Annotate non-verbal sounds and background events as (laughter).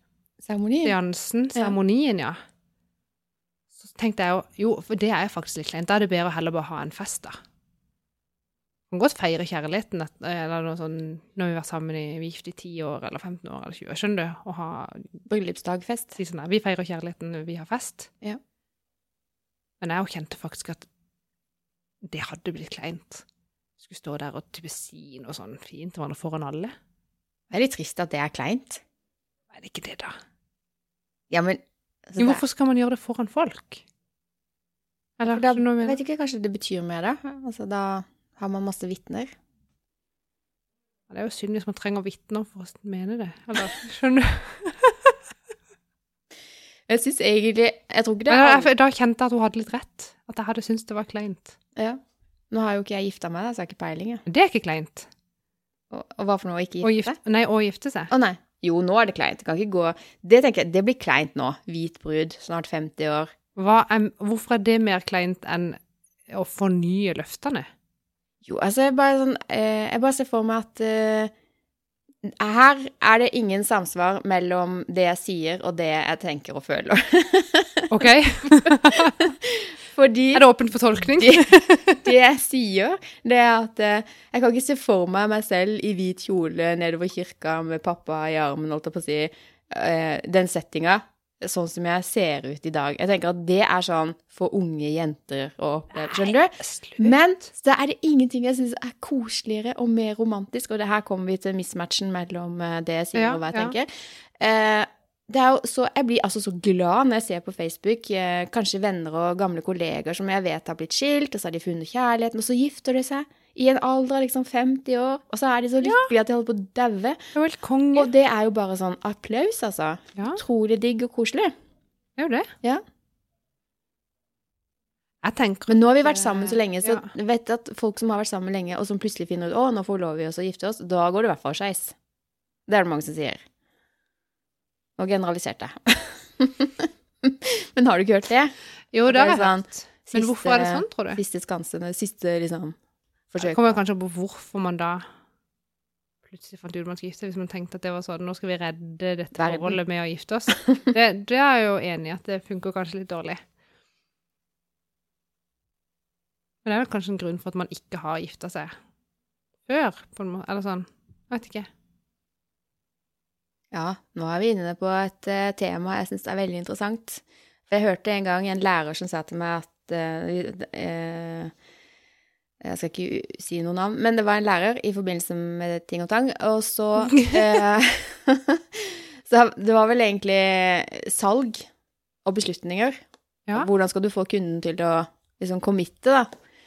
Seremoni? seansen, seremonien, ja. Så tenkte jeg jo, jo, for det er jo faktisk litt kleint. Da er det bedre å heller bare ha en fest, da. Man kan godt feire kjærligheten at- eller noe sånn, når vi har vært sammen i, vi er gift i 10 år, eller 15 år, eller 20 år, skjønner du? Og ha, Bryllupsdagfest. si sånn der, vi feirer kjærligheten, vi har fest. Ja. Men jeg jo kjente faktisk at det hadde blitt kleint. Skulle stå der og type si noe sånn fint til hverandre foran alle. Det er litt trist at det er kleint. Er det ikke det, da? Ja, men altså, Jo, det- hvorfor skal man gjøre det foran folk? Eller, For da- skjønner du hva jeg Jeg mener? vet ikke, kanskje det betyr mer da? Altså, da har man masse vitner. Ja, Det er jo synd hvis man trenger vitner for å mene (laughs) det. Eller, skjønner du? Jeg syns egentlig Jeg tror ikke det Men er da, da kjente jeg at hun hadde litt rett. At jeg hadde syntes det var kleint. ja. Nå har jo ikke jeg gifta meg, da, så jeg har ikke peiling. Jeg. Men det er ikke kleint. Og, og hva for noe å ikke Å gifte gifte, seg? nei, å gifte seg. Å nei. Jo, nå er det kleint. Det kan ikke gå Det tenker jeg, det blir kleint nå. Hvit brud, snart 50 år. Hva er, hvorfor er det mer kleint enn å fornye løftene? Jo, altså, jeg bare, sånn, eh, jeg bare ser for meg at eh, her er det ingen samsvar mellom det jeg sier og det jeg tenker og føler. (laughs) OK? Er Fordi det åpent for tolkning? det jeg sier, det er at eh, jeg kan ikke se for meg meg selv i hvit kjole nedover kirka med pappa i armen, holdt jeg på å si, eh, den settinga, sånn som jeg ser ut i dag. Jeg tenker at det er sånn for unge jenter å oppleve, skjønner du? Slutt. Men så er det ingenting jeg syns er koseligere og mer romantisk, og det her kommer vi til mismatchen mellom eh, det jeg sier Ja, og hva jeg ja. tenker. Eh, det er jo så, jeg blir altså så glad når jeg ser på Facebook eh, kanskje venner og gamle kollegaer som jeg vet har blitt skilt, og så har de funnet kjærligheten, og så gifter de seg i en alder av liksom 50 år, og så er de så lykkelige at de holder på å daue. Det er jo helt konge. Og det er jo bare sånn applaus, altså. Ja, Utrolig digg og koselig. det er jo det. Ja. Jeg tenker Men nå har vi vært sammen så lenge, så Eh, Ja. vet jeg at folk som har vært sammen lenge, og som plutselig finner ut å, nå forlover vi oss og gifter oss, da går det i hvert fall skeis. Det er det mange som sier. Nå generaliserte jeg. (laughs) Men har du ikke hørt det? Jo, det det er har jeg sånn, hørt. Men hvorfor er det sånn, tror du? Siste skansene, siste liksom Det forsøk. kommer jo kanskje på hvorfor man da plutselig fant ut man skulle gifte hvis man tenkte at det var sånn, nå skal vi redde dette Verden. forholdet med å gifte (laughs) oss. Det, det er jeg jo enig i at det funker kanskje litt dårlig. Men det er vel kanskje en grunn for at man ikke har gifta seg før, på en måte, eller sånn. Jeg vet ikke. Ja, nå er vi inne på et eh, tema jeg syns er veldig interessant. For jeg hørte en gang en lærer som sa til meg at eh, vi- eh, Jeg skal ikke u- si noe navn, men det var en lærer i forbindelse med ting og tang, og så eh, (laughs) Så det var vel egentlig salg og beslutninger. Ja. Hvordan skal du få kunden til å liksom committe, da?